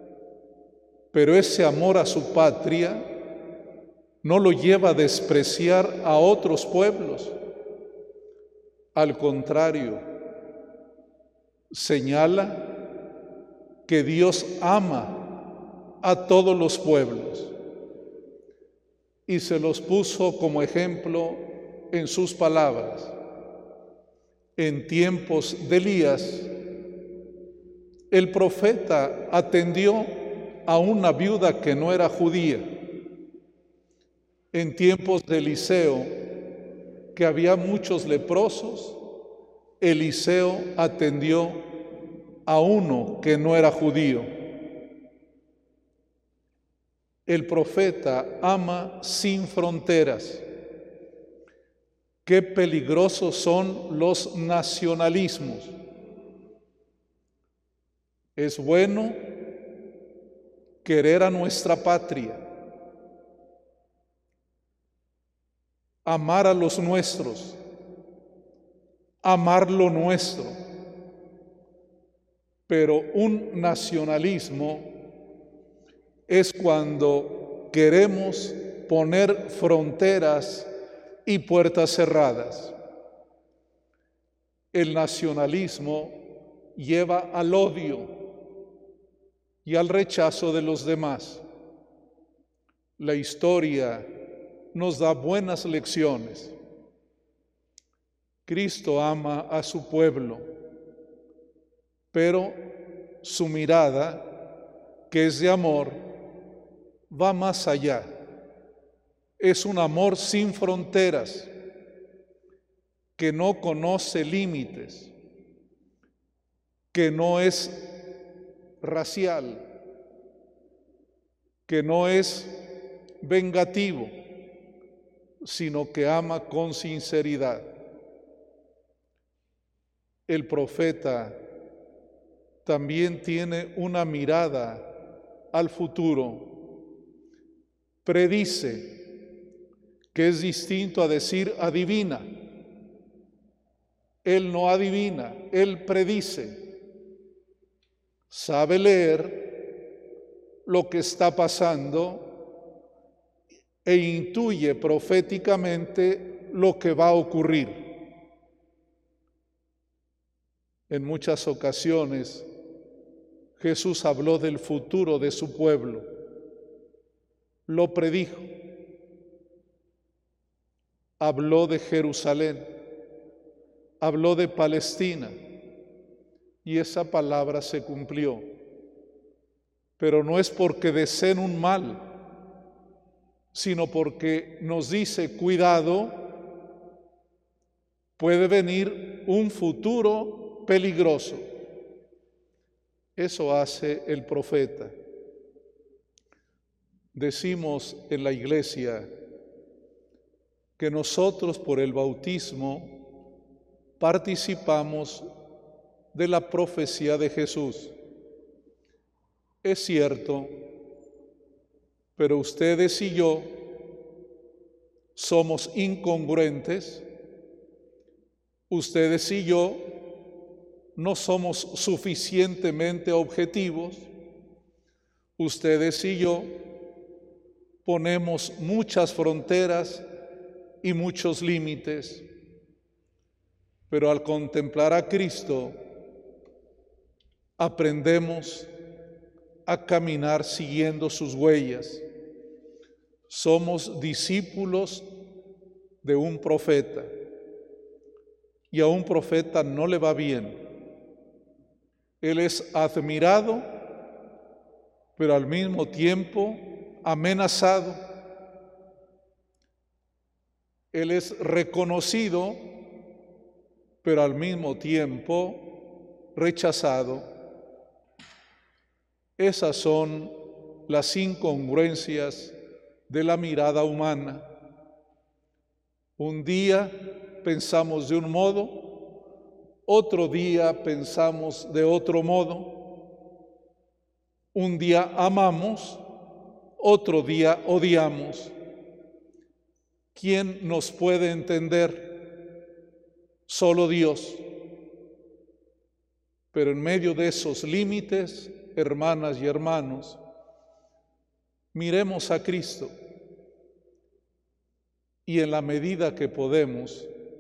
pero ese amor a su patria no lo lleva a despreciar a otros pueblos. Al contrario, señala que Dios ama a todos los pueblos y se los puso como ejemplo en sus palabras. En tiempos de Elías, el profeta atendió a una viuda que no era judía. En tiempos de Eliseo, que había muchos leprosos, Eliseo atendió a uno que no era judío. El profeta ama sin fronteras. Qué peligrosos son los nacionalismos. Es bueno querer a nuestra patria, amar a los nuestros, amar lo nuestro. Pero un nacionalismo es cuando queremos poner fronteras y puertas cerradas. El nacionalismo lleva al odio y al rechazo de los demás. La historia nos da buenas lecciones. Cristo ama a su pueblo, pero su mirada, que es de amor, va más allá. Es un amor sin fronteras, que no conoce límites, que no es racial, que no es vengativo, sino que ama con sinceridad. El profeta también tiene una mirada al futuro. Predice, que es distinto a decir adivina. Él no adivina, él predice. Sabe leer lo que está pasando e intuye proféticamente lo que va a ocurrir. En muchas ocasiones Jesús habló del futuro de su pueblo, lo predijo, habló de Jerusalén, habló de Palestina y esa palabra se cumplió. Pero no es porque deseen un mal, sino porque nos dice, cuidado, puede venir un futuro peligroso. Eso hace el profeta. Decimos en la iglesia que nosotros por el bautismo participamos de la profecía de Jesús. Es cierto pero ustedes y yo somos incongruentes, ustedes y yo no somos suficientemente objetivos, ustedes y yo ponemos muchas fronteras y muchos límites, pero al contemplar a Cristo aprendemos a caminar siguiendo sus huellas somos discípulos de un profeta y a un profeta no le va bien. Él es admirado, pero al mismo tiempo amenazado. Él es reconocido, pero al mismo tiempo rechazado. Esas son las incongruencias de la mirada humana. Un día pensamos de un modo, otro día pensamos de otro modo. Un día amamos, otro día odiamos. ¿Quién nos puede entender? Solo Dios. Pero en medio de esos límites, hermanas y hermanos, Miremos a Cristo y en la medida que podemos,